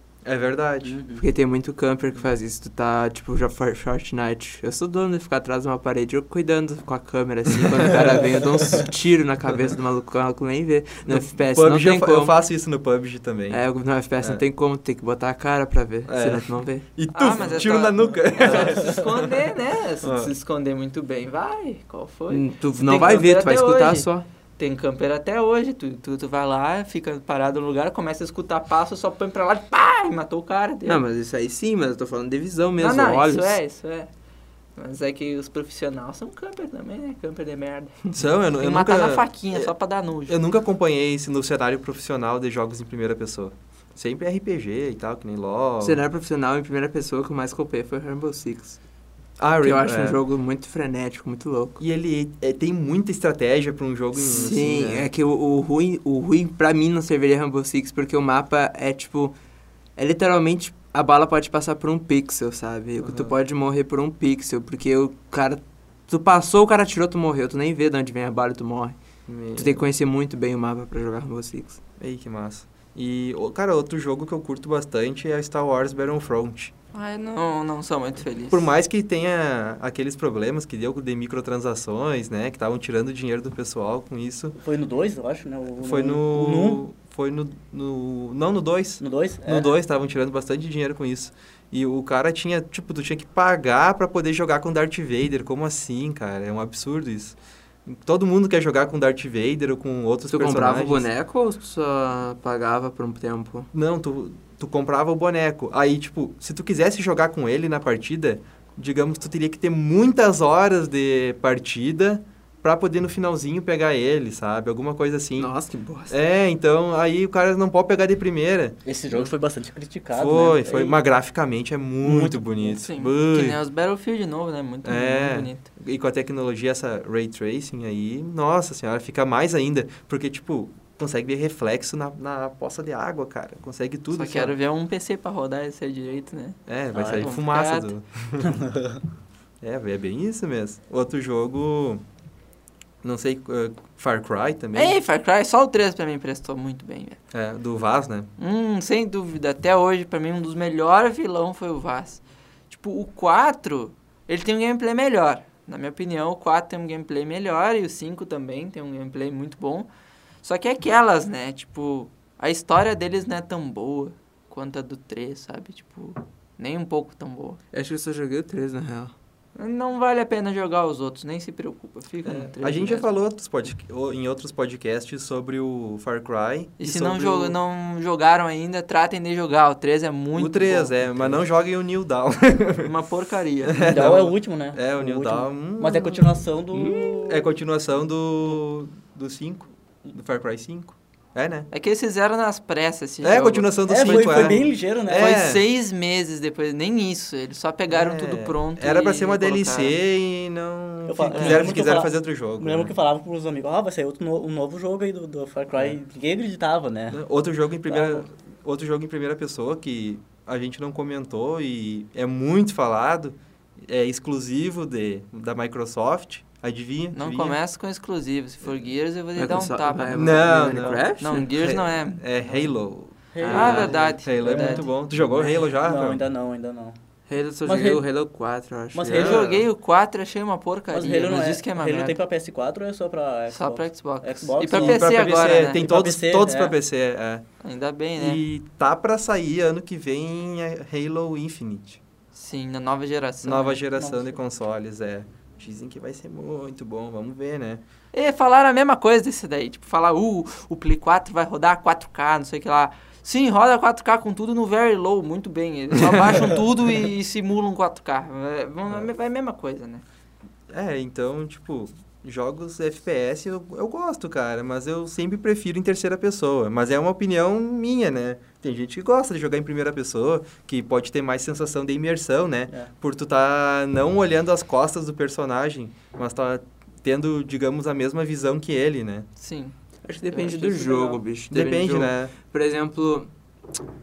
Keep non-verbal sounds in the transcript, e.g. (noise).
É verdade. Uhum. Porque tem muito camper que faz isso. Tu tá, tipo, já for Fortnite. Eu sou dono de ficar atrás de uma parede, eu cuidando com a câmera, assim. Quando o cara vem, eu (laughs) dou uns tiros na cabeça do maluco, o maluco nem vê. No, FPS não PUBG tem eu, fa- como. eu faço isso no PUBG também. É, no FPS É. não tem como, tem que botar a cara pra ver, É. senão tu não vê. E tu, Ah, mas é tiro só- na nuca. É (laughs) só tu se esconder, né? Se Ah. tu se esconder muito bem, vai. Qual foi? Hum, Tu Tem não vai câmera ver, tu vai até escutar hoje. só. Tem camper até hoje, tu, tu, tu vai lá, fica parado no lugar, começa a escutar passo, só põe pra lá, pá, e matou o cara. deu. Não, mas isso aí sim, mas eu tô falando de visão mesmo, não, não, olhos. isso é, isso é. Mas é que os profissionais são camper também, né? Camper de merda. São, eu, nu- Tem eu que matar nunca. na faquinha, eu- só pra dar nojo. Eu nunca acompanhei esse no cenário profissional de jogos em primeira pessoa. Sempre RPG e tal, que nem LOL. O cenário profissional em primeira pessoa que eu mais copei foi Rainbow Six. Ah, Que eu Rainbow- acho é. um jogo muito frenético, muito louco. E ele é, tem muita estratégia pra um jogo em- Sim, assim, né? é que o, o ruim, o ruim pra mim não serviria Rainbow Six, porque o mapa é tipo. É literalmente. A bala pode passar por um pixel, sabe? Aham. Tu pode morrer por um pixel, porque o cara. Tu passou, o cara atirou, tu morreu. Tu nem vê de onde vem a bala e tu morre. Me- é. Tu tem que conhecer muito bem o mapa pra jogar Rainbow Six. Ei, que massa. E, ô, cara, outro jogo que eu curto bastante é Star Wars Battlefront. Ai, não, não sou muito feliz. Por mais que tenha aqueles problemas que deu de microtransações, né? Que estavam tirando dinheiro do pessoal com isso. Foi no 2, eu acho, né? O- Foi o num, no... Foi no... no não, no 2. No É. 2? É. No 2 estavam tirando bastante dinheiro com isso. E o cara tinha... Tipo, tu tinha que pagar pra poder jogar com Darth Vader. Como assim, cara? É um absurdo isso. Todo mundo quer jogar com Darth Vader ou com outros Tu personagens. comprava o boneco ou só pagava por um tempo? Não, tu, tu comprava o boneco. Aí, tipo, se tu quisesse jogar com ele na partida, digamos, tu teria que ter muitas horas de partida pra poder no finalzinho pegar ele, sabe? Alguma coisa assim. Nossa, que bosta. É, então aí o cara não pode pegar de primeira. Esse jogo foi bastante criticado, foi, né? foi. Mas graficamente é muito, Muito bonito. Sim, Ui. que nem os Battlefield de novo, né? Muito, É. muito bonito. E com a tecnologia, essa ray tracing aí, nossa senhora, fica mais ainda. Porque, tipo, consegue ver reflexo na, na poça de água, cara. Consegue tudo. só assim, ó. quero ver um PC pra rodar isso aí direito, né? É, vai Ah, é sair (laughs) fumaça do... é, é bem isso mesmo. Outro jogo, não sei, eh, Far Cry também. Ei, Far Cry, só o 3 pra mim prestou muito bem, velho. É, do Vaz, né? Hum, sem dúvida. Até hoje, pra mim, um dos melhores vilões foi o Vaz. Tipo, o 4, ele tem um gameplay melhor. Na minha opinião, o 4 tem um gameplay melhor e o 5 também tem um gameplay muito bom. Só que é aquelas, né? Tipo, a história deles não é tão boa quanto a do 3, sabe? Tipo, nem um pouco tão boa. Eu É, acho que eu só joguei o 3, na real. Não vale a pena jogar os outros, nem se preocupa. Fica no 3 É, a gente já mesmo. falou outros pod- o- em outros podcasts sobre o Far Cry. E se não, sobre joga- o... não jogaram ainda, tratem de jogar. O 3 é muito o 3, bom. é, mas não joguem o New Down. (laughs) Uma porcaria. (laughs) O Down é o último, né? É, o New último. Down... hum, Mas é a continuação do... É a continuação do, do 5, do Far Cry 5. É, né? É que eles fizeram nas pressas esse é a jogo. continuação do É, Saints foi, Row. foi bem ligeiro, né? É. Foi seis meses depois, nem isso. Eles só pegaram É, tudo pronto. Era pra e ser uma DLC colocaram. e não. Eu falo- eu quiseram lembro que eu quiseram falava- fazer outro jogo. Eu lembro que né? eu falava pros amigos, ah, vai sair outro no- um novo jogo aí do, do Far Cry. É. Ninguém acreditava, né? Outro jogo em primeira. Tá. Outro jogo em primeira pessoa que a gente não comentou e é muito falado. É exclusivo de, da Microsoft. Adivinha? Não Adivinha? começa com exclusivo. Se for É. Gears, eu vou É lhe dar um Microsoft- tapa. vai- Não, Não, não. Minecraft? Gears não é. É Halo. Ah, Ah, verdade. Halo é verdade. muito bom. Tu jogou Halo já? Não, Rafael? ainda não, ainda não. Halo só Mas joguei Halo- o Halo 4, eu acho. Mas Eu Halo- joguei o 4 e achei uma Mas porcaria. Halo Mas, não é. isso que é uma Halo tem merda. pra PS4 ou é só pra Xbox? Só pra Xbox. Xbox, E pra sim. E PC pra agora, PC, né? Tem E pra todos, PC, todos é. pra PC. é. Ainda bem, né? E tá pra sair ano que vem é Halo Infinite. Sim, na nova geração. Nova né? geração de Nossa. consoles, é. Dizem que vai ser muito bom, vamos ver, né? E É, falaram a mesma coisa desse daí. Tipo, falar, uh, o Play 4 vai rodar 4K, não sei o que lá. Sim, roda 4K com tudo no very low, muito bem. Eles só baixam tudo e, e simulam 4K. É, vão- é a mesma coisa, né? É, então, tipo, jogos FPS eu, eu gosto, cara, mas eu sempre prefiro em terceira pessoa. Mas é uma opinião minha, né? Tem gente que gosta de jogar em primeira pessoa, que pode ter mais sensação de imersão, né? É. Por tu tá não olhando as costas do personagem, mas tá tendo, digamos, a mesma visão que ele, né? Sim. Acho que depende Eu acho do isso jogo, legal. bicho. Depende, Tipo, do jogo. né? Por exemplo,